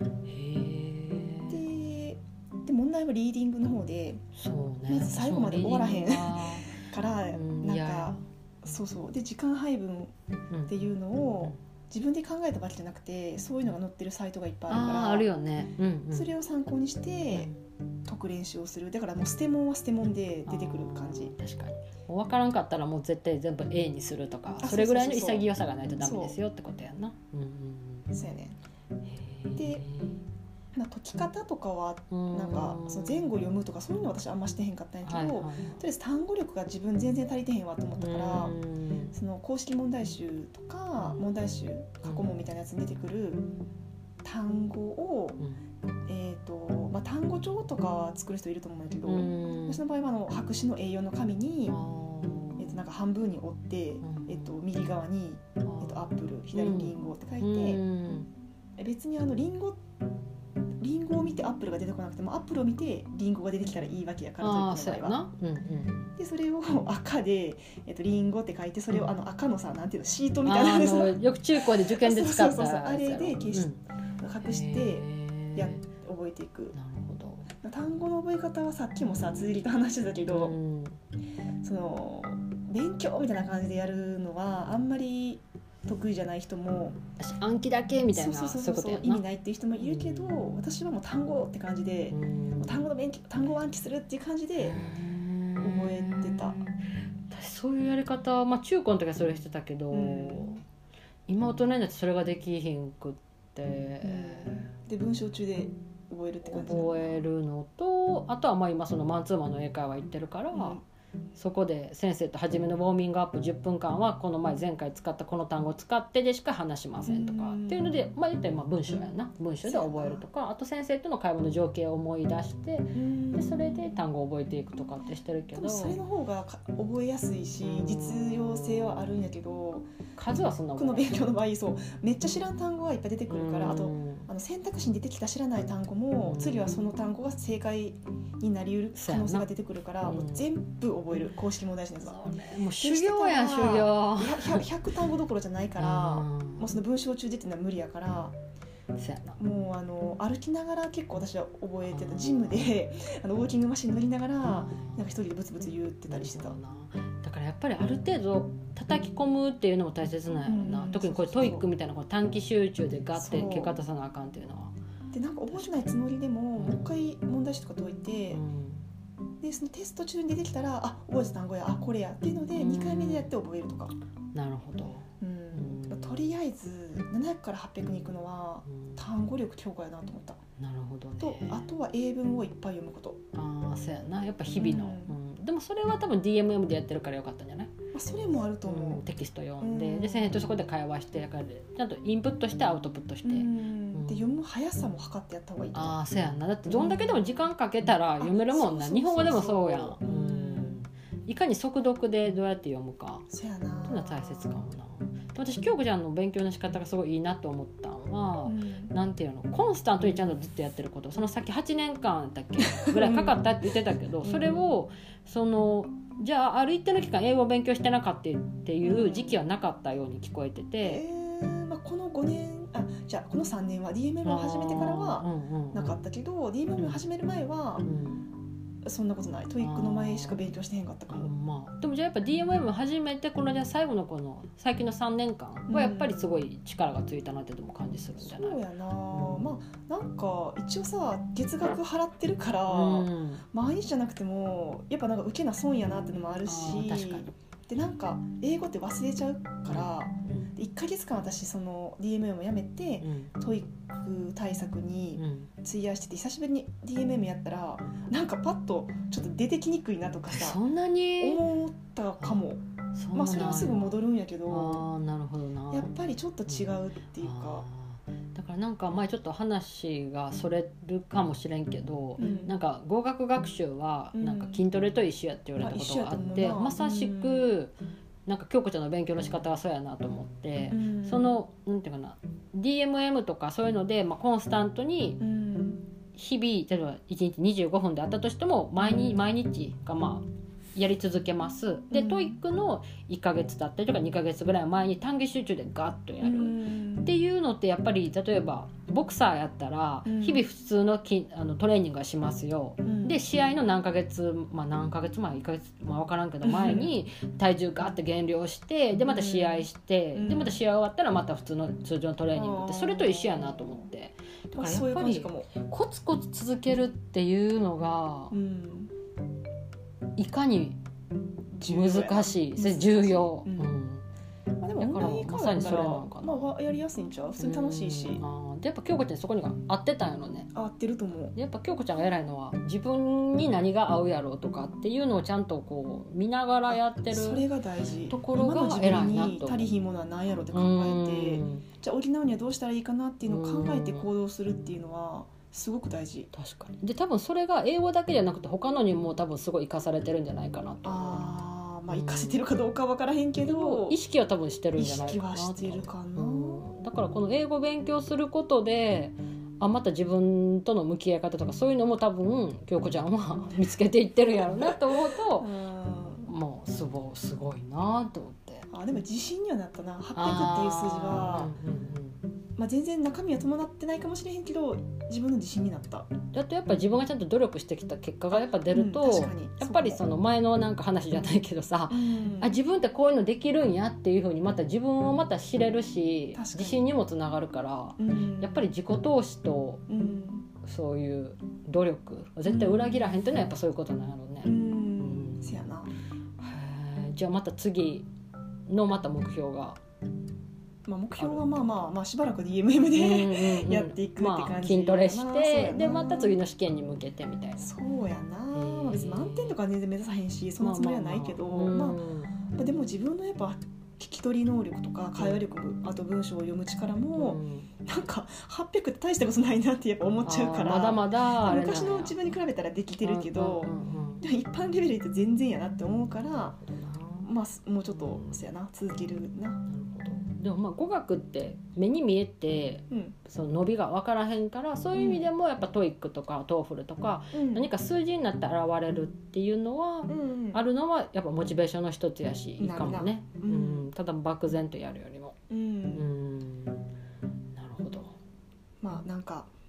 へえでで問題はリーディングの方でそうねまず最後まで終わらへんそうリーディングはからうんなんいやかそうそうで時間配分っていうのを自分で考えたわけじゃなくてそういうのが載ってるサイトがいっぱいあるかあらーあるよね。うんうんそれを参考にしうてん解く練習をするだからもう捨てもんは捨てもんで出てくる感じあー確かにもう分からんかったらもう絶対全部 A にするとかあそれぐらいのそうそうそうそう潔さがないとダメですよってことやんな。うんうんうんそうやねへーでなんか解き方とかはなんかその前後読むとかそういうの私あんましてへんかったんやけど、はいはいとりあえず単語力が自分全然足りてへんわと思ったから、うんその公式問題集とか問題集過去問みたいなやつに出てくる単語を、うんえーとまあ、単語帳とかは作る人いると思うんだけど、うん私の場合はあの白紙の A4 の紙に、えー、となんか半分に折って、んえー、と右側に、あーえー、とアップル左にリンゴって書いて、うん別にあのリンゴリンゴを見てアップルが出てこなくてもアップルを見てリンゴが出てきたらいいわけやからあートそイうッやクの場合はなうんうんでそれを赤で、えっと、リンゴって書いてそれをあの赤のさなんていうのシートみたいなあのーであそののよく中高で受験で使っそうそうそうそうたあれで消しうん隠してやへー覚えていくなるほど単語の覚え方はさっきもさ綴りと話してたけど、うんその勉強みたいな感じでやるのはあんまり得意じゃない人も私暗記だけみたいなそうそうそそういうことうそうやな意味ないっていう人もいるけど私はもう単語って感じう、でん単語の勉強単語を暗記するっていう感じで。覚えてた私そういうやり方、まあ、中高の時はそれしてたけど、うん今大人になってそれができひんくって、で文章中で覚えるって感じ覚えるのとあとはまあ今そのマンツーマンの英会話行ってるから、うんそこで先生と初めのウォーミングアップ10分間はこの前前回使ったこの単語を使ってでしか話しませんとかうんっていうので、まあ、言ったらまあ文章やな文章で覚えるとかあと先生との会話の情景を思い出してうんでそれで単語を覚えていくとかってしてるけ多ど分それの方がか覚えやすいし実用性はあるんやけど数はそんな僕の勉強の場合そうめっちゃ知らん単語はいっぱい出てくるからあうとんあの選択肢に出てきた知らない単語も次はその単語が正解になりうる可能性が出てくるからそうやなもう全部覚える公式問題集のやつはそうねもう修行やん修行いや 100, 100単語どころじゃないからうんもうその文章中でっていうのは無理やから。そうやなもうあの歩きながら結構私は覚えてたジムであのウォーキングマシン乗りながらなんか一人でブツブツ言ってたりしてなた、るほどなだからやっぱりある程度叩き込むっていうのも大切なんやろな、うん特にこれそうトそうそイうックみたいなこう短期集中でガッてそう結果出さなあかんっていうのはでなんか覚えてないつもりでもうんもう一回問題集とか解いうて、んでそのテスト中に出てきたらあ覚えてた単語やあこれやっていうのでうん2回目でやって覚えるとか、なるほど、うんとりあえず700から800に行くのはうん単語力強化やなと思ったなるほどねとあとは英文をいっぱい読むこと、ああそうやなやっぱ日々の、ううんでもそれは多分 DMM でやってるからよかったんじゃないまあ、それもあるとう思んテキスト読んで、うんで先生とそこで会話してだからちゃんとインプットしてアウトプットしう、て、うんでうん読む速さも測ってやった方がいいと思うああそうやんなだってどんだけでも時間かけたら読めるもんなあそうそうそうそう日本語でもそうやん、うんうんいかに速読でどうやって読むかそうやなっていうのは大切かもなで私京子ちゃんの勉強の仕方がすごいいいなと思ったのは、うんなんていうのコンスタントにちゃんとずっとやってることその先8年間だっけぐらいかかったって言ってたけど、んそれをそのじゃあある一定の期間英語を勉強してなかったっていう時期はなかったように聞こえてて、えーまあ、この5年あじゃあこの3年は DMM を始めてからうはんうんうんなかったけど、DMM を始める前はうんそんなことないトイックの前しか勉強してへんかったかあも、まあ、でもじゃあやっぱ DMM 始めてこのじゃあ最後のこの最近の3年間はやっぱりすごい力がついたなってでも感じするんじそゃないうやな、んまあなんか一応さ月額払ってるから、うん毎日じゃなくてもやっぱなんか受けな損やなってのもあるしあー確かにでなんか英語って忘れちゃうから、で1か月間私その DMM をやめてう、んトイック対策にうん費やしてて久しぶりに DMM やったらなんかパッとちょっと出てきにくいなとかさそんなに思ったかもそんなまあそれはすぐ戻るんやけるどああなるほどなやっぱりちょっと違うっていうか、あーだからなんか前ちょっと話がそれるかもしれんけど、うんなんか語学学習はうんなんか筋トレと一緒やって言われたことがあっあ一緒て、やと思うまなさしく、なんか京子ちゃんの勉強の仕方はそうやなと思って、そのなんていうかな DMM とかそういうので、まあ、コンスタントにうん日々例えば1日25分であったとしても毎日毎日がまあやり続けますで、うんトイックの1ヶ月だったりとか2ヶ月ぐらい前に短期集中でガッとやる、うんっていうのってやっぱり例えばボクサーやったらうん日々普通のきあのトレーニングはしますよ、うんで試合の何ヶ月、まあ、何ヶ月前1ヶ月、まあ、分からんけど前に体重ガーって減量してでまた試合して、うんでまた試合終わったらまた普通の通常のトレーニングってあーそれと一緒やなと思ってだかまあらそうやいうっぱ感じりかも、コツコツ続けるっていうのうがん、いかに難しいそれ重重要要、ううんんまあでもだオからンライン英会ま話さだにっそたれらなのかなまあ、やりやすいんちゃう普通に楽しいし、うんあーってやっぱ京子ちゃんそこには合ってたんやろね合ってると思うやっぱ京子ちゃんが偉いのは自分に何が合うやろうとかっていうのをちゃんとこう見ながらやってるそれが大事ところが偉いなと今の自分に足りひんものは何やろって考えてじゃあ補うにはどうしたらいいかなっていうのを考えて行動するっていうのはすごく大事確かにで多分それが英語だけじゃなくて他のにも多分すごい生かされてるんじゃないかなとああまあ生かせてるかどうかわからへんけど、意識は多分してるん意じゃない識かなはとしてるかな、だからこの英語勉強することであまた自分との向き合い方とかそういうのも多分京子ちゃんは見つけていってるんやろうなと思うとうんもうすごいすごいなと思って。あでも自信にはなったな800っていう数字あは、ーうんうんまあ、全然中身は伴ってないかもしれへんけど自分の自信になったうんあとやっぱ自分がちゃんと努力してきた結果がやっぱ出ると、うん確かにやっぱりその前のなんか話じゃないけどさ、うんあ自分ってこういうのできるんやっていうふうにまた自分をまた知れるし確かに自信にもつながるからうんやっぱり自己投資とうん、そういう努力絶対裏切らへんっていうのはやっぱそういうことなんやろうねう。ん、せやな、へーじゃあまた次のまた目標が、まあ、目標はまあまあ、まあ、しばらく DMM で、やっていくって感じまあ、筋トレしまあそうやてなでまた次の試験に向けてみたいな。そうやな、まあ別に満点とかは全然目指さへんしそんまなあつもりはないけど、まあまあまあでも自分のやっぱ聞き取り能力とか会話力もあと文章を読む力うんも、うんなんか800って大したことないなってやっぱ思っちゃうからあーまだまだあれなんや昔の自分に比べたらできてるけどうん、うんでも一般レベルって全然やなって思うから、うんなるほまあ、すもうちょっとそやな続けるな、どでもまあ語学って目に見えてうんその伸びが分からへんからそういう意味でもやっぱ TOEIC とか TOEFL とかうん、何か数字になって現れるっていうのはうんあるのはやっぱモチベーションの一つやしいいかもね、なうるなうんん、ただ漠然とやるよりも。ううんんなるほど、まあなんか